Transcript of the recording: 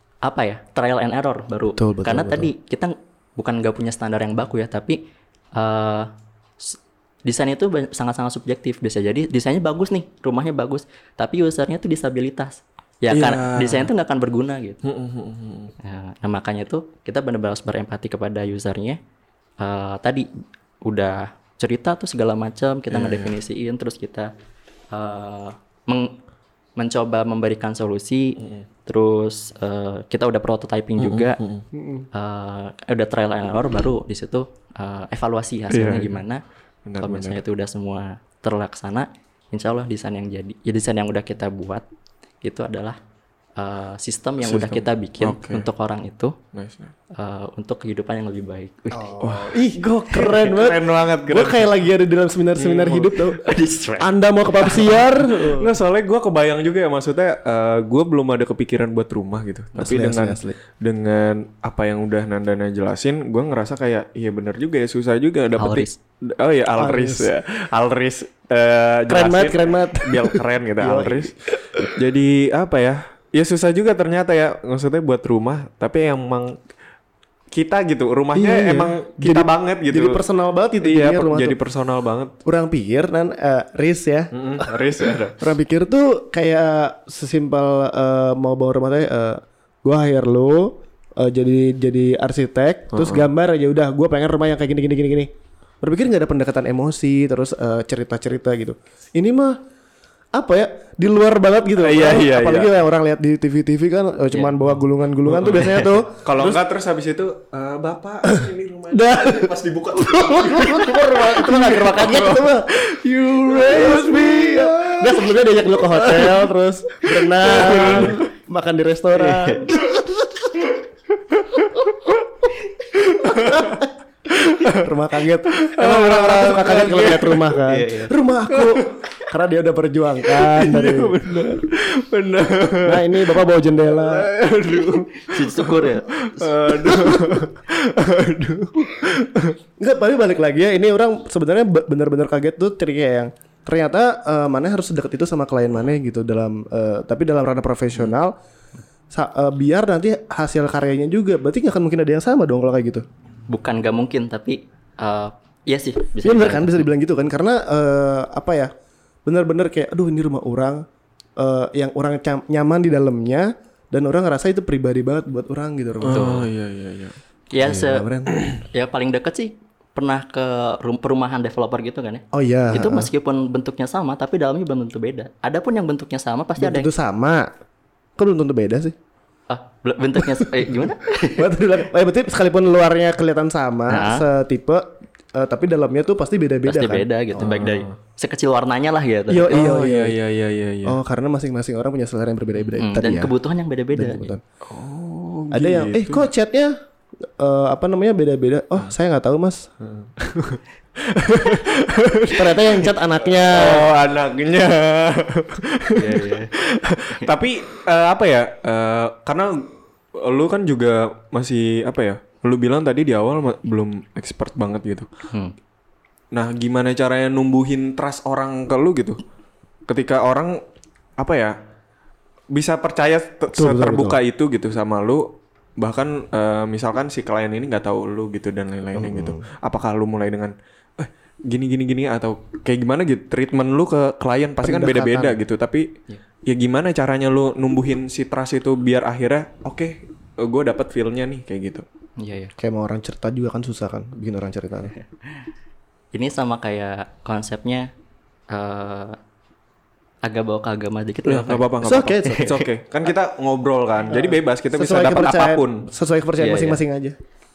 apa ya? Trial and error baru. Betul, betul, Karena betul. tadi kita bukan nggak punya standar yang baku ya, tapi eh, s- desain itu ba- sangat-sangat subjektif. Bisa jadi desainnya bagus nih, rumahnya bagus, tapi usernya tuh disabilitas. Ya Iya. karena desain itu nggak akan berguna gitu. Hmm, hmm, hmm, hmm. Nah, nah, makanya itu kita benar-benar harus berempati kepada usernya. Eh, tadi udah cerita tuh segala macam, Iya, kita ngedefinisiin, terus kita eh, meng- mencoba memberikan solusi, Iya, terus eh, kita udah prototyping juga, Eh, udah trial and error, baru di situ eh, evaluasi hasilnya gimana. Iya, Benar, Kalau misalnya itu udah semua terlaksana, insya Allah desain yang jadi, ya desain yang udah kita buat itu adalah eh, sistem yang udah Sistem. kita bikin Oke. untuk orang itu Nice. nice. eh, untuk kehidupan yang lebih baik. Wih, Ih, gue keren banget. Keren banget, Gue kayak lagi ada di dalam Iya, seminar-seminar hidup tau. Anda mau ke pub siar? Nggak soalnya gue kebayang juga ya maksudnya eh, gue belum ada kepikiran buat rumah gitu. Tapi Asli, dengan asli, asli. dengan apa yang udah Nandana jelasin, gue ngerasa kayak iya bener juga ya susah juga dapetin. Alris. Oh iya Alris, ya. Alris eh, Keren banget, jelasin keren banget. biar keren gitu Alris. Jadi apa ya? Ya susah juga ternyata ya maksudnya buat rumah, tapi emang kita gitu rumahnya Iya, iya. emang kita banget gitu. Jadi personal banget itu Iya, jadinya rumah jadi tuh. personal banget. Orang pikir nan eh, Riz ya. Mm, Alris ya. ada. Orang pikir tuh kayak sesimpel eh, mau bawa rumah tangga eh, gua hire lu eh, jadi jadi arsitek, terus gambar aja udah gua pengen rumah yang kayak gini gini gini gini. Berpikir nggak ada pendekatan emosi, terus eh, cerita-cerita gitu. Ini mah apa ya di luar banget gitu. Iya, Orang- iya, Apalagi lah orang lihat di TV-TV kan eh, cuman bawa gulungan-gulungan tuh biasanya tuh. Kalau enggak terus habis itu eh, bapak ini rumah Dah. pas dibuka itu mah rumah itu kan mah nggak rumah kaget itu mah. Iya, You raise me. up. Nggak sebelumnya diajak dulu ke hotel terus berenang, Iya. makan di restoran. rumah kaget. Emang orang-orang tuh suka kaget kalau lihat rumah kan. Rumah aku karena dia udah perjuangkan dari. bener bener Nah ini bapak bawa jendela. aduh Oh. syukur ya. aduh aduh Enggak, tapi balik lagi ya. Ini orang sebenarnya be- benar-benar kaget tuh triknya yang ternyata eh, mana harus deket itu sama klien mana gitu dalam eh, tapi dalam ranah profesional sa- eh, biar nanti hasil karyanya juga berarti nggak akan mungkin ada yang sama dong kalau kayak gitu. Bukan gak mungkin, tapi eh iya sih Iya bisa. benar kan dibilang. bisa dibilang gitu kan karena eh, apa ya benar-benar kayak aduh ini rumah orang eh, yang orang cam- nyaman di dalamnya dan orang ngerasa itu pribadi banget buat orang gitu rumah. oh iya iya iya Ya se, Keren. ya paling deket sih pernah ke rum- perumahan developer gitu kan ya. Oh iya. Itu meskipun bentuknya sama, tapi dalamnya belum tentu beda. Adapun yang bentuknya sama pasti ada Itu yang sama. Kok belum tentu beda sih? ah, bel- bentuknya eh, gimana? Buat bilang, eh, berarti sekalipun luarnya kelihatan sama, Nah. setipe, eh, tapi dalamnya tuh pasti beda-beda pasti kan? beda gitu, baik dari sekecil warnanya lah gitu. Iya, iya, oh iya. iya iya iya iya iya Oh, karena masing-masing orang punya selera yang berbeda-beda Hmm, tadi dan ya. kebutuhan yang beda-beda. Kebetulan. oh Ada yang, eh kok chatnya eh, apa namanya beda-beda? Oh, saya nggak tahu mas. Ternyata yang chat anaknya. oh anaknya Iya, tapi eh, apa ya eh, karena lu kan juga masih apa ya lu bilang tadi di awal ma- belum expert banget gitu Hmm. Nah, gimana caranya numbuhin trust orang ke lu gitu? Ketika orang apa ya bisa percaya te- seterbuka itu gitu sama lu, bahkan eh, misalkan si klien ini nggak tahu lu gitu dan lain-lainnya gitu. Apakah lu mulai dengan eh gini gini gini atau kayak gimana gitu treatment lu ke klien pasti kan beda-beda gitu, tapi ya gimana caranya lu numbuhin si trust itu biar akhirnya oke, gue dapet feel-nya nih kayak gitu. Iya ya. Kayak mau orang cerita juga kan susah kan bikin orang cerita. Ini sama kayak konsepnya eh agak bawa ke agama dikit Ya, lah. nggak apa-apa, nggak It's apa-apa. okay, it's okay. It's okay. Kan kita ngobrol kan, jadi bebas kita bisa dapat kepercayaan- apapun. Sesuai kepercayaan Iya, iya. masing-masing aja.